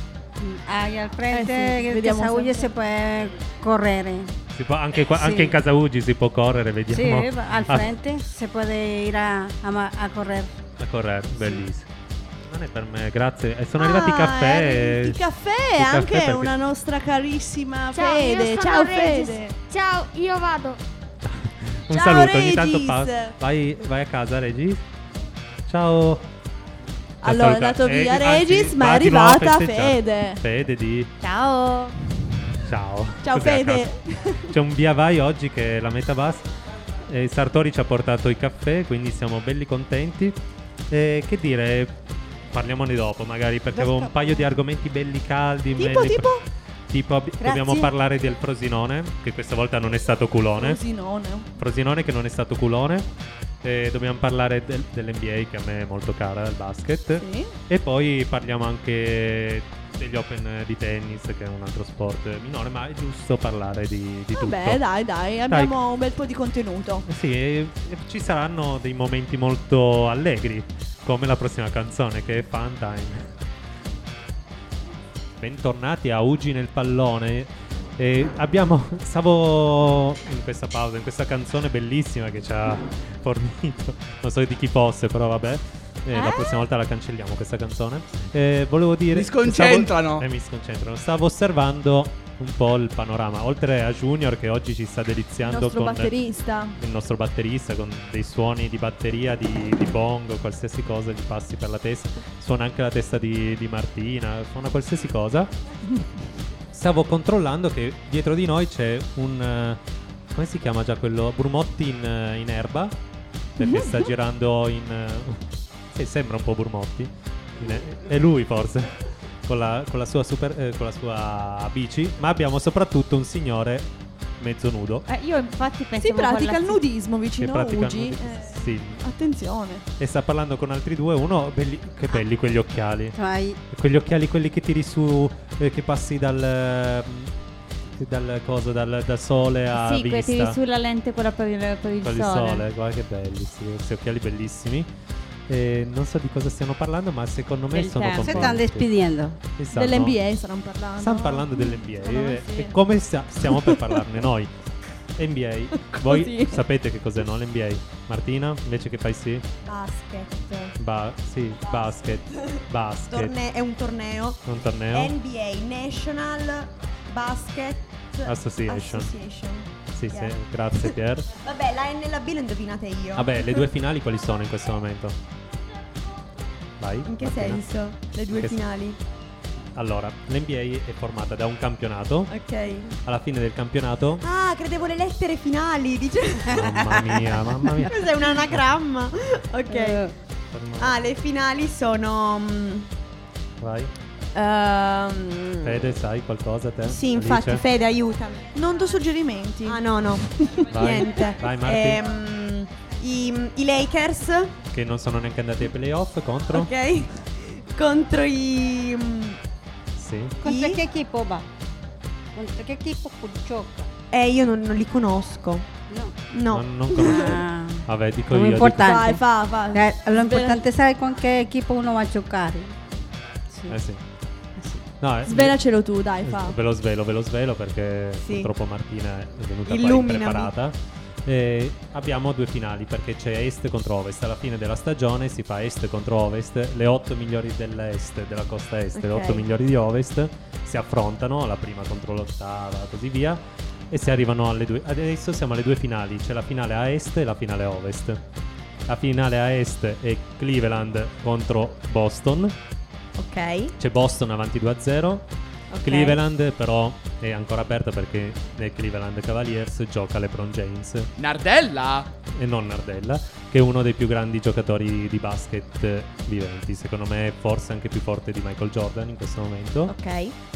Ahí al frente Eh, sí, de veríamos esa huye eso. se puede correr. eh. si può- anche, qua- Sì. anche in casa Ugi si può correre, Sí, vediamo. Ah, al a- frente se puede ir a, a ma- a correr. A, correre, bellissimo. Non è per me, grazie. E sono arrivati i Ah, caffè. Ah, I eh, caffè i è anche perché- una nostra carissima Ciao, io Fede. sono Ciao Regis. Fede. Ciao, io vado. Un Ciao, saluto, ogni Regis. tanto pa- vai, vai a casa, Regis. Ciao. La Allora, è saluta- eh, andato via anzi, Regis, ma è vattelo a arrivata festeggiare. Fede. Fede di Ciao. Ciao. Ciao, Cos'è a Fede. caso? C'è un via vai oggi che è la meta bus. E Sartori ci ha portato i caffè, quindi siamo belli contenti. E che dire, parliamone dopo magari perché avevo un paio di argomenti belli caldi. Tipo, belli- tipo? Tipo, abbi- Grazie. dobbiamo parlare del Frosinone, che questa volta non è stato culone. Frosinone. Frosinone che non è stato culone. E dobbiamo parlare del- dell'NBA che a me è molto cara, il basket. Sì. E poi parliamo anche degli open di tennis, che è un altro sport minore, ma è giusto parlare di, di tutto. Vabbè, dai, dai, abbiamo un bel po' di contenuto. Eh Sì, e- e ci saranno dei momenti molto allegri, come la prossima canzone che è Fun Time. Bentornati a Ugi nel pallone. E abbiamo. Stavo in questa pausa, in questa canzone bellissima che ci ha fornito. Non so di chi fosse, però vabbè. Eh, La prossima volta la cancelliamo questa canzone. Eh, volevo dire. Mi sconcentrano. stavo- eh, mi sconcentrano. Stavo osservando un po' il panorama. Oltre a Junior, che oggi ci sta deliziando Il nostro con batterista. il nostro batterista con dei suoni di batteria, di, di bongo, qualsiasi cosa gli passi per la testa. Suona anche la testa di, di Martina, suona qualsiasi cosa. Stavo controllando che dietro di noi c'è un. eh, come si chiama già quello? Brumotti in, eh, in erba. Perché sta girando in. eh, sì, sembra un po' Burmotti. In- È lui forse. Con la, con la sua super- eh, con la sua bici. Ma abbiamo soprattutto un signore mezzo nudo. Eh, io infatti pensavo Si pratica con il la- nudismo che vicino a pratica Ugi. nudi- eh, sì. attenzione. E sta parlando con altri due. Uno, belli- che belli quegli occhiali. Vai. Quegli occhiali, quelli che tiri su, eh, che passi dal. ehm, dal coso, dal, dal sole a Sì, que- vista. tiri sulla lente quella per il, per il Con il sole. sole, guarda che belli, sì, questi occhiali bellissimi. Eh, non so di cosa stiano parlando, ma secondo me Del sono terzo. componenti. Stanno despidiendo. Esatto. Dell'NBA stanno parlando. Stanno parlando dell'NBA eh, sì. e come sta- stiamo per parlarne noi. NBA, voi Così. sapete che cos'è no l'NBA? Martina, invece che fai sì? Basket. Ba- sì, basket. Basket. Torne- è un torneo. Un torneo. NBA National Basket Association. Association. Sì, sì, Yeah. grazie Pier. Vabbè, la N e la B le indovinate io. Vabbè, le due finali quali sono in questo momento? Vai. In che Martina. senso? Le due In che sen- finali? Allora, l'NBA è formata da un campionato. Ok. Alla fine del campionato Ah, credevo le lettere finali. Dice... Mamma mia, mamma mia. Cos'è un anagramma? Ok. Eh. Ah, le finali sono. mm, Eh, Vai. ehm, Fede, sai qualcosa te? Sì, infatti, Alice? Fede, aiutami. Non do suggerimenti. Ah, no, no. Vai. Niente. Vai, Marti. Ehm, i, I Lakers. Che non sono neanche andati ai playoff contro? Ok. Contro i. mm, Sì. ¿Contra qué equipo va? ¿Contra qué equipo choca? Eh, io non, non li conosco. No. No. Non, non conosco. Ah. Vabbè, dico Lo io. dico- importante. Vai, fa, Eh, fa. Lo Svela- importante es saber con qué equipo uno va a chocar. Eh sì. No, eh, Svelacelo tu, dai, fa. Ve lo svelo, ve lo svelo perché Esatto. Sì. purtroppo Martina è venuta Illuminami. qua impreparata. Eh, abbiamo due finali perché c'è est contro ovest. Alla fine della stagione si fa est contro ovest. Le otto migliori dell'est, della costa est, le Ok. otto migliori di ovest si affrontano, la prima contro l'ottava, così via. E si arrivano alle due. Adesso siamo alle due finali: c'è la finale a est e la finale a ovest. La finale a est è Cleveland contro Boston. Ok. C'è Boston avanti 2-0. Ok. Cleveland però è ancora aperta perché nel Cleveland Cavaliers gioca LeBron James Nardella! e non Nardella, che è uno dei più grandi giocatori di basket eh, viventi, secondo me forse anche più forte di Michael Jordan in questo momento. Ok. E